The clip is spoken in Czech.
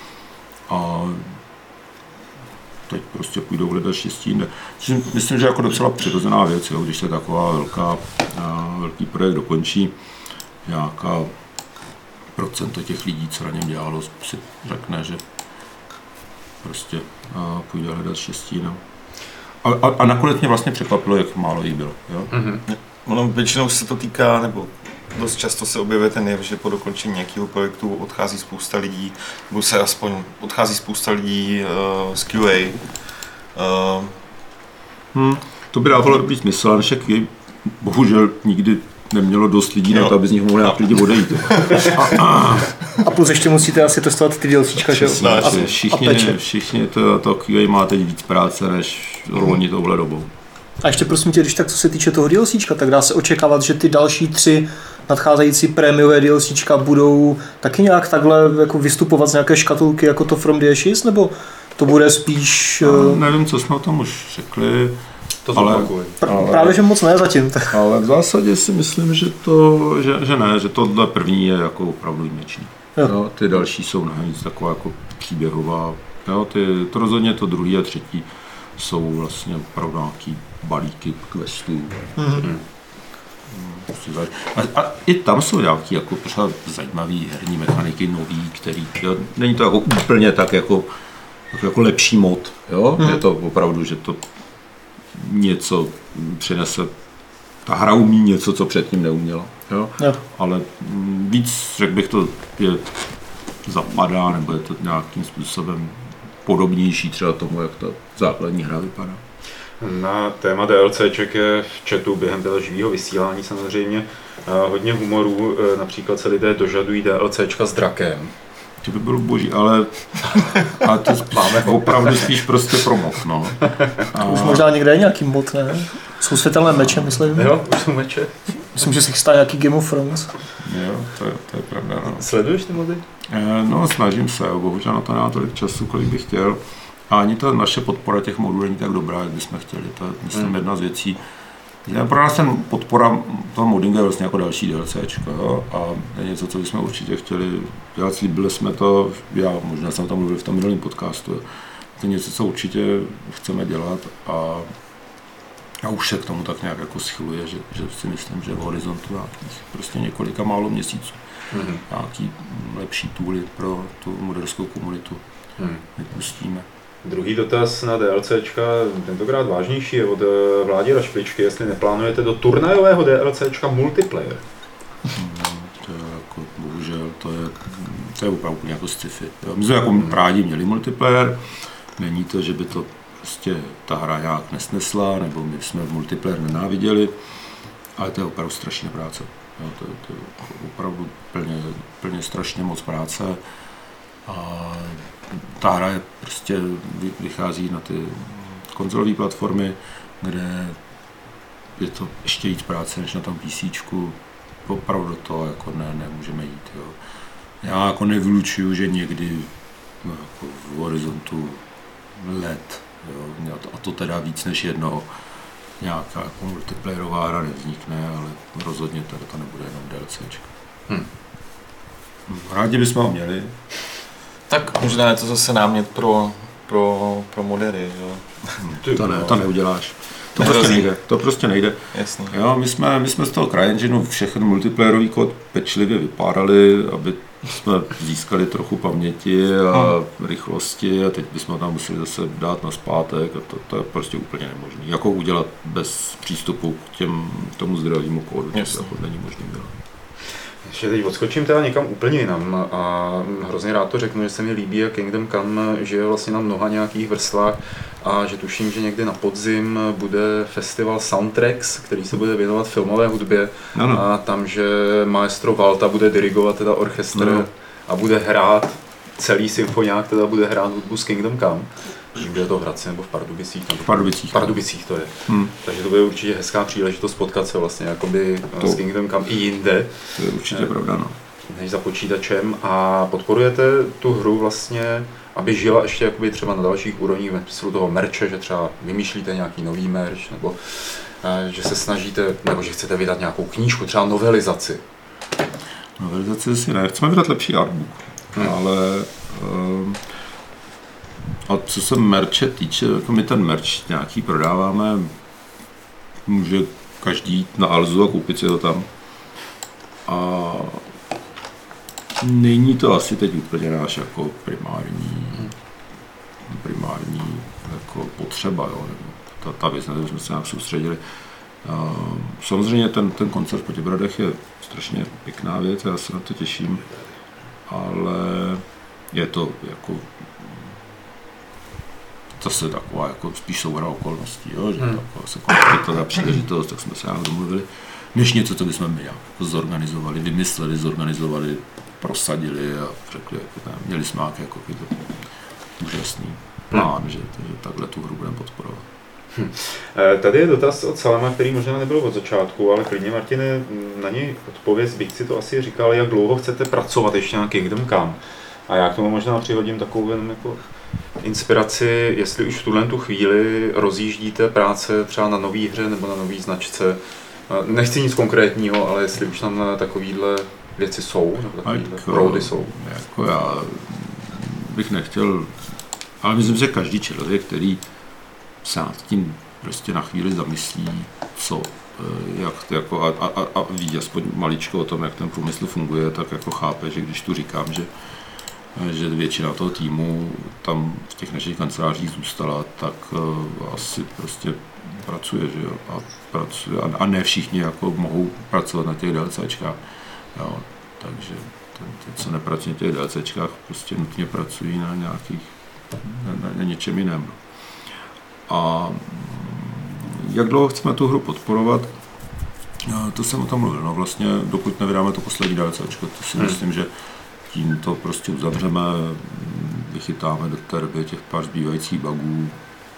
a teď prostě půjdou hledat štěstí jinde. Myslím, že jako docela přirozená věc, jo, když se taková velká, a, velký projekt dokončí, nějaká procento těch lidí, co na něm dělalo, si řekne, že prostě a, půjde hledat štěstí. No. A, a, a nakonec mě vlastně překvapilo, jak málo jich bylo. Jo? Mhm. Ono většinou se to týká, nebo dost často se objevuje ten jev, že po dokončení nějakého projektu odchází spousta lidí, nebo se aspoň odchází spousta lidí uh, z QA. Uh, Hmm. To by dávalo dobrý smysl, ale však je, bohužel nikdy nemělo dost lidí na Jo. to, aby z nich mohli nějak lidi odejít. A plus ještě musíte asi testovat ty DLCčka, že jo? A, a všichni, peče. všichni to, to QA má teď víc práce, než loni touhle dobou. A ještě prosím tě, když tak co se týče toho DLCčka, tak dá se očekávat, že ty další tři nadcházející prémiové DLCčka budou taky nějak takhle jako vystupovat z nějaké škatulky jako to From the Ashes, nebo to bude spíš... eh, Nevím, co jsme o tom už řekli, To Ale- pr- ale- Právě, že moc ne zatím. tak- ale v zásadě si myslím, že to, že, že ne, že tohle první je jako opravdu výjimečný. Jo. Jo, ty další jsou navíc taková jako příběhová. Jo, ty, to rozhodně to druhý a třetí jsou vlastně opravdu nějaký balíky questů. Mhm. Prostě zač- A, a, i tam jsou nějaký jako pořád zajímavý herní mechaniky nový, který, jo, není to jako úplně tak jako, jako, jako lepší mod, jo? Mhm. je to opravdu, že to něco přinese, ta hra umí něco, co předtím neuměla, jo? Jo. ale víc, řekl bych, to je zapadá, nebo je to nějakým způsobem podobnější třeba tomu, jak ta základní hra vypadá. Na téma DLCček je v chatu během toho živého vysílání samozřejmě hodně humoru, eh, například se lidé dožadují DLCčka s drakem. To by bylo boží, ale, ale to spíš, opravdu spíš prostě promov, no. A, Už možná někde je nějaký mod, ne? Jsou světelné meče, myslím. Jo, už jsou meče. Myslím, že se chystá nějaký Game of Thrones. jo, to, je, to je pravda, no. Sleduješ ty mody? Eh, No, snažím se, bohužel na to nemám tolik času, kolik bych chtěl. A ani ta naše podpora těch modů není tak dobrá, jak bychom chtěli. To je, myslím, Hmm. jedna z věcí. Pro nás ten podpora toho moddingu je vlastně jako další DLCčko, jo? a je něco, co bychom určitě chtěli dělat. Slíbili jsme to, já možná jsem tam mluvil v tom minulém podcastu, jo. to je něco, co určitě chceme dělat a a už se k tomu tak nějak jako schyluje, že, že si myslím, že v horizontu nějakých prostě několika málo měsíců Mhm. nějaký lepší tooly pro tu moderskou komunitu Hmm. vypustíme. Druhý dotaz na DLCčka, tentokrát vážnější, je od eh, Vládi Rašpičky, jestli neplánujete do turnajového DLCčka multiplayer. No, to je jako, bohužel, to je, to je opravdu úplně jako sci-fi. My jsme jako rádi měli multiplayer, není to, že by to prostě ta hra nějak nesnesla, nebo my jsme multiplayer nenáviděli, ale to je opravdu strašně práce. Jo, to, to je opravdu plně, plně strašně moc práce. A ta hra je prostě vy- vychází na ty konzolové platformy, kde je to ještě víc práce než na tom PC. Opravdu do toho jako ne, nemůžeme jít. Jo. Já jako nevylučuju, že někdy no, jako v horizontu let, jo, a to teda víc než jedno, nějaká jako multiplayerová hra nevznikne, ale rozhodně tady to nebude jenom DLCčka. Hm. Rádi bychom ho měli, tak možná je to zase námět pro, pro, pro modery, jo. Ty to, ne, to neuděláš. To Nehrozí. prostě nejde. To prostě nejde. Jasně. Jo, my jsme, my jsme z toho CryEngineu všechny multiplayerový kód pečlivě vypárali, aby jsme získali trochu paměti a rychlosti a teď bychom tam museli zase dát na zpátek a to, to je prostě úplně nemožné. Jako udělat bez přístupu k těm, tomu zdravému kódu, to jako není možné dělat. Ještě teď odskočím teda někam úplně jinam a hrozně rád to řeknu, že se mi líbí, jak Kingdom Come žije vlastně na mnoha nějakých vrstvách a že tuším, že někdy na podzim bude festival Soundtracks, který se bude věnovat filmové hudbě Ano. a tam, že maestro Valta bude dirigovat teda orchestr Ano. a bude hrát celý symfoniák, teda bude hrát hudbu z Kingdom Come. Je to v Hradci nebo v Pardubicích? Nebo V Pardubicích. V Pardubicích to je. Hm, Takže to bude určitě hezká příležitost potkat se vlastně jakoby To- s Kingdom Come i jinde to je určitě pravda, no. než za počítačem a podporujete tu hru vlastně, aby žila ještě jakoby třeba na dalších úrovních ve smyslu toho merče, že třeba vymýšlíte nějaký nový merch, nebo eh, že se snažíte, nebo že chcete vydat nějakou knížku, třeba novelizaci. Novelizaci si ne, chceme vydat lepší artbook, Hmm. ale um, a co se merče týče, jako my ten merch nějaký prodáváme, může každý jít na Alzu a koupit si to tam. A není to asi teď úplně náš jako primární, primární jako potřeba, jo, nebo ta, ta věc, na jsme se nějak soustředili. Samozřejmě ten, ten koncert v Potěbradech je strašně pěkná věc, já se na to těším, ale je to jako zase taková jako spíš souhra okolností, jo, že Hmm. taková se konkrétně ta příležitost, tak jsme se nějak domluvili, než něco, co bychom my nějak jako zorganizovali, vymysleli, zorganizovali, prosadili a řekli, jako, ne, měli jsme nějaký jako, jako úžasný plán, že, že takhle tu hru budeme podporovat. Eh, Tady je dotaz od Salama, který možná nebyl od začátku, ale klidně Martine, na něj odpověz, bych si to asi říkal, jak dlouho chcete pracovat ještě na Kingdom Come. A já k tomu možná přihodím takovou jenom jako inspiraci, jestli už v tuhle tu chvíli rozjíždíte práce třeba na nový hře nebo na nový značce. Nechci nic konkrétního, ale jestli už tam takovýhle věci jsou, nebo takovýhle Tak, proudy jsou. Jako já bych nechtěl, ale myslím, že každý člověk, který se nad tím prostě na chvíli zamyslí, co, eh, jak, jako a, a- a ví aspoň maličko o tom, jak ten průmysl funguje, tak jako chápe, že když tu říkám, že že většina toho týmu tam v těch našich kancelářích zůstala, tak uh, asi prostě pracuje, že jo, a, pracuje, a, a ne všichni jako mohou pracovat na těch DLCčkách, jo, takže ten, ten, co nepracuje na těch DLCčkách, prostě nutně pracují na nějakých, na, na, na něčem jiném. A mm, jak dlouho chceme tu hru podporovat, No, to jsem o tom mluvil. No vlastně, dokud nevydáme to poslední DLCčko, to si Hmm. myslím, že tím to prostě uzavřeme, vychytáme do té doby těch pár zbývajících bugů,